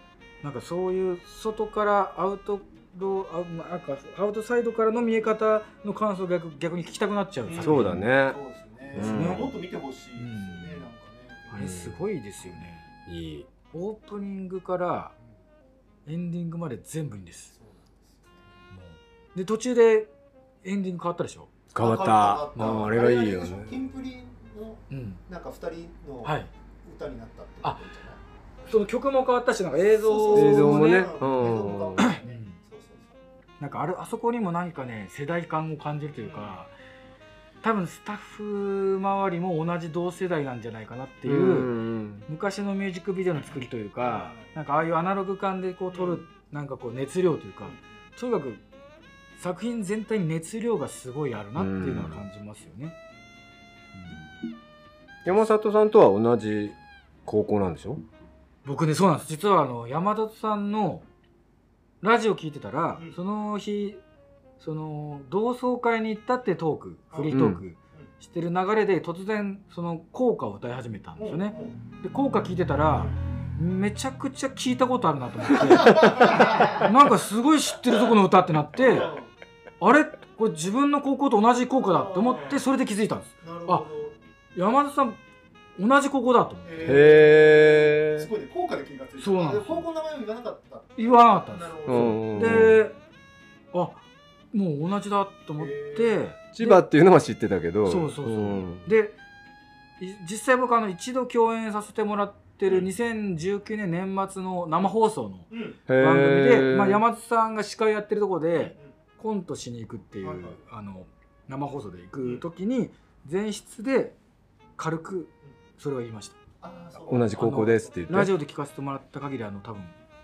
なんかそういう外からアウトローあまあなんかアウトサイドからの見え方の感想を逆逆に聞きたくなっちゃう、うん作品そうだねそうですねですねもっと見てほしいですようね、んなんかあね。れすごいですよねいいオープニングからエンディングまで全部いいんですそうなんですよねもうで途中でエンディング変わったでしょ変わった変わああれがいいよあれあれでしょキねンプリのうんなんか二人のはい歌になったってことじゃない。その曲も変わったしなんか映像もね映像もね映像も変わったねうんそうそうそうなんかあれあそこにも何かね世代感を感じるというか多分スタッフ周りも同じ同世代なんじゃないかなっていう、うん昔のミュージックビデオの作りというかうんなんかああいうアナログ感でこう撮る、うんなんかこう熱量というかとにかく作品全体に熱量がすごいあるなっていうのは感じますよね。山里さんとは同じ高校なんでしょ僕ねそうなんです実はあの山里さんのラジオ聞いてたら、うんその日その同窓会に行ったってトークフリートークしてる流れで突然その効果を歌い始めたんですよね。で効果聞いてたらめちゃくちゃ聞いたことあるなと思って なんかすごい知ってるぞこの歌ってなってあれこれ自分の高校と同じ高校だって思ってそれで気づいたんですなるほど。山田さん同じ高校だと思ってへすえごいね、効果で気がついた。そうなんです高校の名前を言わなかった。言わなかったんでなするうほんうんうんであもう同じだと思っへて千葉っていうのは知ってたけどそうそうそうんでい実際僕あの一度共演させてもらってる2019年年末の生放送のど。うん。へー番組で、まあ、山田さんが司会やってるとこうんでコントしに行くっていう、はいはいあの生放送で行く時に前室で軽くそれは言いましたあーそう同じ高校ですって言ってラジオで聞かせてもらった限りあの多分